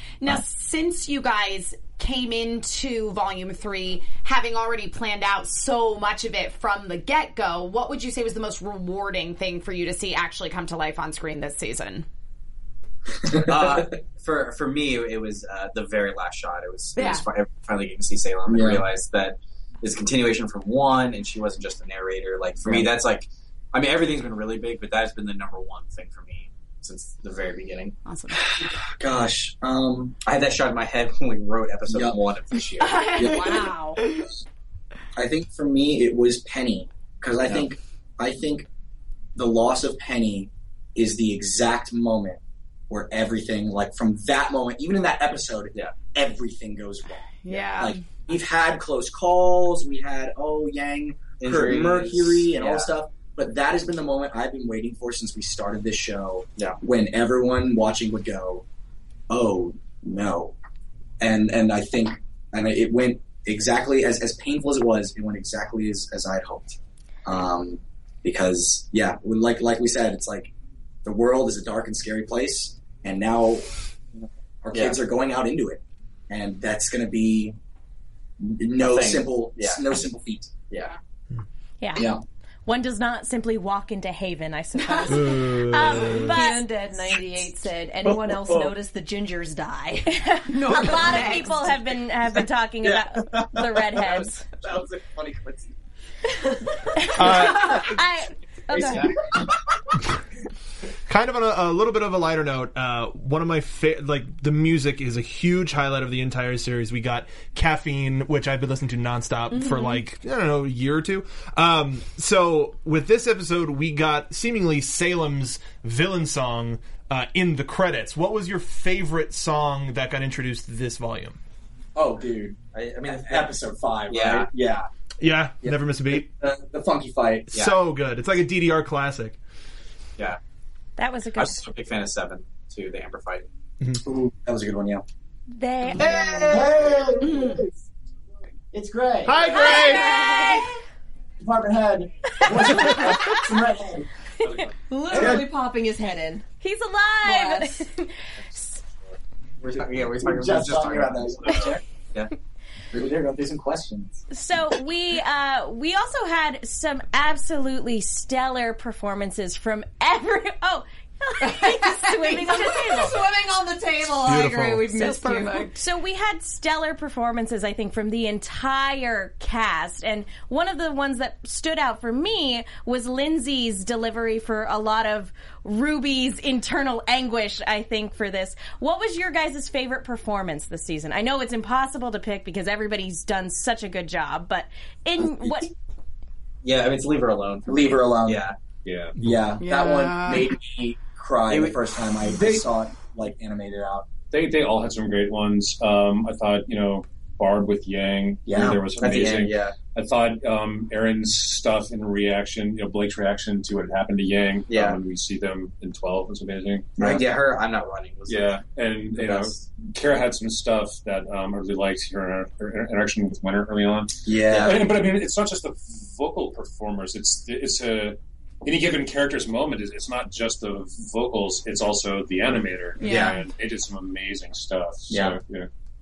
Now, since you guys came into Volume 3 having already planned out so much of it from the get go, what would you say was the most rewarding thing for you to see actually come to life on screen this season? uh, for for me, it was uh, the very last shot. It was, it was fi- Yeah. finally getting to see Salem and Yeah. realize that it's a continuation from one, and she wasn't just the narrator. Like for me, Yeah. that's like, I mean, everything's been really big, but that's been the number one thing for me since the very beginning. Awesome. gosh um I had that shot in my head when we wrote episode Yup. one of this year. yeah. Wow. I think for me it was Penny because I think I think the loss of Penny is the exact moment where everything like from that moment even in that episode Yeah. everything goes wrong. Yeah. Like we've had close calls, we had oh Yang hurt Injuries, Mercury and yeah. all stuff, but that has been the moment I've been waiting for since we started this show Yeah. when everyone watching would go oh no and and i think and it went exactly as, as painful as it was it went exactly as, as i had hoped um, because yeah when- like like we said it's like the world is a dark and scary place and now our kids are going out into it and that's going to be no A thing. simple Yeah. no simple feat Yeah. Yeah. yeah One does not simply walk into Haven, I suppose. Uh. Uh, um, but The Undead 98 said, anyone else notice the gingers die? a lot of people have been have been talking about the redheads. that was a funny coincidence I oh, go ahead. kind of on a, a little bit of a lighter note uh, one of my fa- like the music is a huge highlight of the entire series we got caffeine which i've been listening to nonstop for like i don't know a year or two um, so with this episode we got seemingly salem's villain song uh, in the credits. What was your favorite song that got introduced this volume? Oh, dude. I, I mean, that- Episode five, Yeah. right? Yeah. Yeah, never miss a beat. The, the funky fight. Yeah. So good. It's like a DDR classic. yeah. That was a I good. was just a big fan of Seven too. The Amber fight. Ooh, that was a good one, yeah. They It's great. Hi, Grace. Department head. Literally popping his head in. he's alive. Yes. We're talking, yeah, we're talking, we're just just talking about that. that. yeah. We're going through some questions. So we uh, we also had some absolutely stellar performances from every. Oh, he's swimming on the table. Swimming on the table. I Beautiful. agree. We've missed you. So we had stellar performances, I think, from the entire cast. And one of the ones that stood out for me was Lindsay's delivery for a lot of Ruby's internal anguish, I think, for this. What was your guys' favorite performance this season? I know it's impossible to pick because everybody's done such a good job, but in what Yeah, I mean, it's leave her alone. For me. Leave her alone. Yeah. Yeah. Yeah. That Yeah. one made me cry They- the first time I they- saw it like animated out. They, they all had some great ones. Um, I thought, you know, Barb with Yang Yeah. there was At the amazing. end, yeah. I thought um, Aaron's stuff in reaction, you know, Blake's reaction to what had happened to Yang Yeah. um, when we see them in 12 was amazing. Right, yeah, her. I'm not running. Was Yeah, and, the you know, best. Kara had some stuff that um, I really liked her, her inter- interaction with Winter early on. Yeah. But, but I mean, it's not just the vocal performers. It's it's a any given character's moment. Is, it's not just the vocals. It's also the animator. Yeah. and they did some amazing stuff. So, Yeah. yeah.